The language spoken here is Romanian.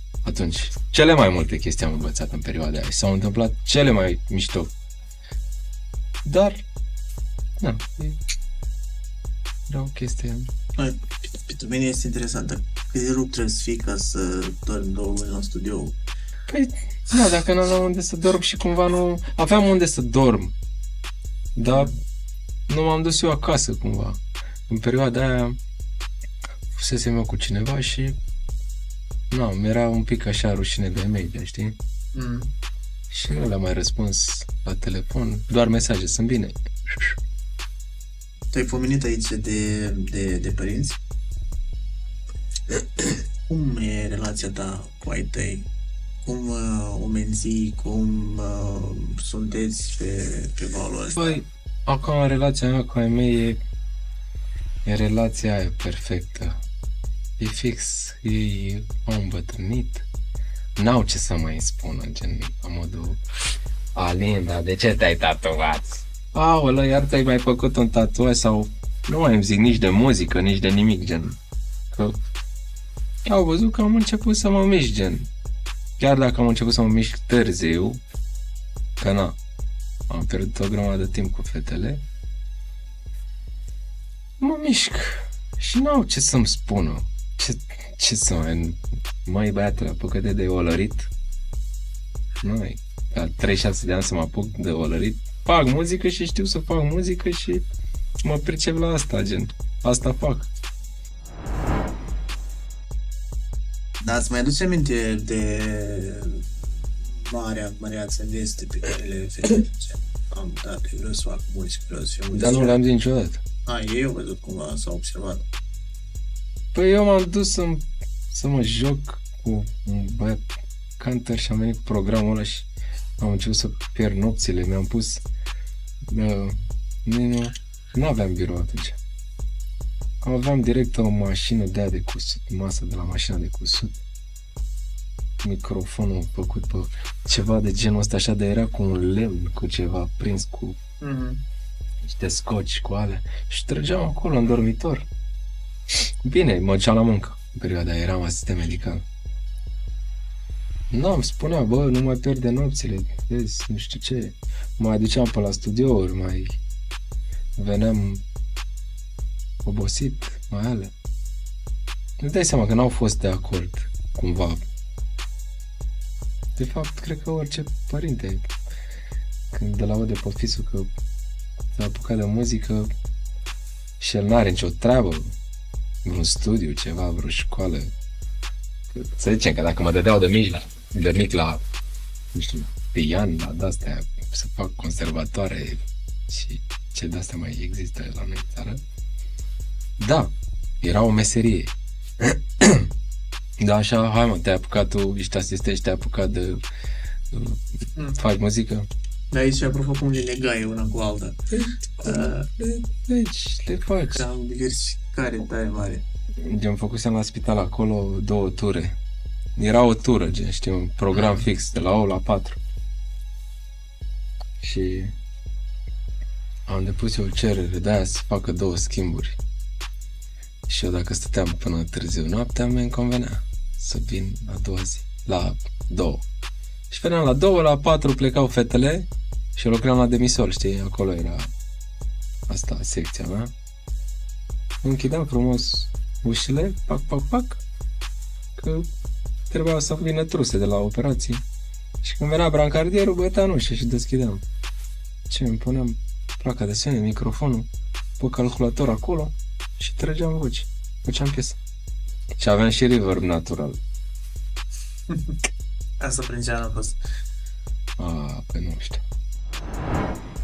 atunci. Cele mai multe chestii am învățat în perioada aia s-au întâmplat cele mai mișto. Dar, da, e, era o chestie... Pentru mine este interesant. Cât de rup trebuie să fii ca să dormi două luni la studio? Păi, da, dacă nu aveam unde să dorm și cumva nu... Aveam unde să dorm. Dar nu m-am dus eu acasă cumva. În perioada aia fusesem eu cu cineva și nu, mi-era un pic așa rușine de media, știi? Mm. Și nu le-am mai răspuns la telefon, doar mesaje, sunt bine. Tu ai pomenit aici de, de, de părinți? Cum e relația ta cu ai tăi? Cum uh, o menții? Cum uh, sunteți pe, pe valul ăsta? Păi, acum relația mea cu ai mei e, e relația aia perfectă. E fix, ei au îmbătrânit, n-au ce să mai spună, gen, la modul Alinda, de ce te-ai tatuat? Aolă, iar te-ai mai făcut un tatuaj sau nu mai îmi zic nici de muzică, nici de nimic, gen. Că au văzut că am început să mă mișc, gen. Chiar dacă am început să mă mișc târziu, că na, am pierdut o grămadă de timp cu fetele, mă mișc și n-au ce să-mi spună. Ce, ce să mai... Mai băiatule, apucă-te de olărit. Nu, la 36 de ani să mă apuc de olărit. Fac muzică și știu să fac muzică și mă pricep la asta, gen. Asta fac. Da, îți mai aduce aminte de marea, marea veste pe care le referi? Am dat, eu vreau să fac muzică, vreau să fiu Dar nu le-am zis niciodată. A, ei au văzut cumva, s-au observat. Păi eu m-am dus să, să mă joc cu un băiat canter și am venit cu programul ăla și am început să pierd nopțile. Mi-am pus... Uh, nu, nu aveam birou atunci. Aveam direct o mașină de aia de cusut, masă de la mașina de cusut. Microfonul făcut pe ceva de genul ăsta, așa de era cu un lemn, cu ceva prins cu mm-hmm. niște scoci cu alea. Și trăgeam acolo în dormitor. Bine, mă duceam la muncă. În perioada aia eram asistent medical. Nu, îmi spunea, bă, nu mai pierde nopțile, vezi, nu știu ce. Mai duceam pe la studiouri, mai veneam obosit, mai ale. Nu dai seama că n-au fost de acord, cumva. De fapt, cred că orice părinte, când de la aude pe fisul că s-a apucat de muzică și el n-are nicio treabă, vreun studiu, ceva, vreo școală. Să zicem că dacă mă dădeau de mic la, de mic la, nu știu, pian, la de-astea, să fac conservatoare și ce de-astea mai există la noi în țară, da, era o meserie. da, așa, hai mă, te-ai apucat tu, ești asistent și te-ai apucat de mm. faci muzică. Da, aici, apropo, cum le legai una cu alta. Deci, le faci. Am diversificare tare mare. Gen, făcusem la spital acolo două ture. Era o tură, gen, știi, un program mm. fix, de la 8 la 4. Și am depus eu cerere de aia să facă două schimburi. Și eu dacă stăteam până târziu noaptea, mi-mi convenea să vin a doua zi, la două. Și veneam la două, la patru plecau fetele și eu lucram la demisol, știi, acolo era asta, secția mea. Închideam frumos ușile, pac, pac, pac, că trebuia să vină truse de la operații. Și când venea brancardierul, bătea în ușă și deschideam. Ce îmi puneam placa de semne, microfonul, pe calculator acolo și trăgeam voci. Făceam piesă. Și aveam și reverb natural. Asta prin ce an a fost? A, pe nu știu.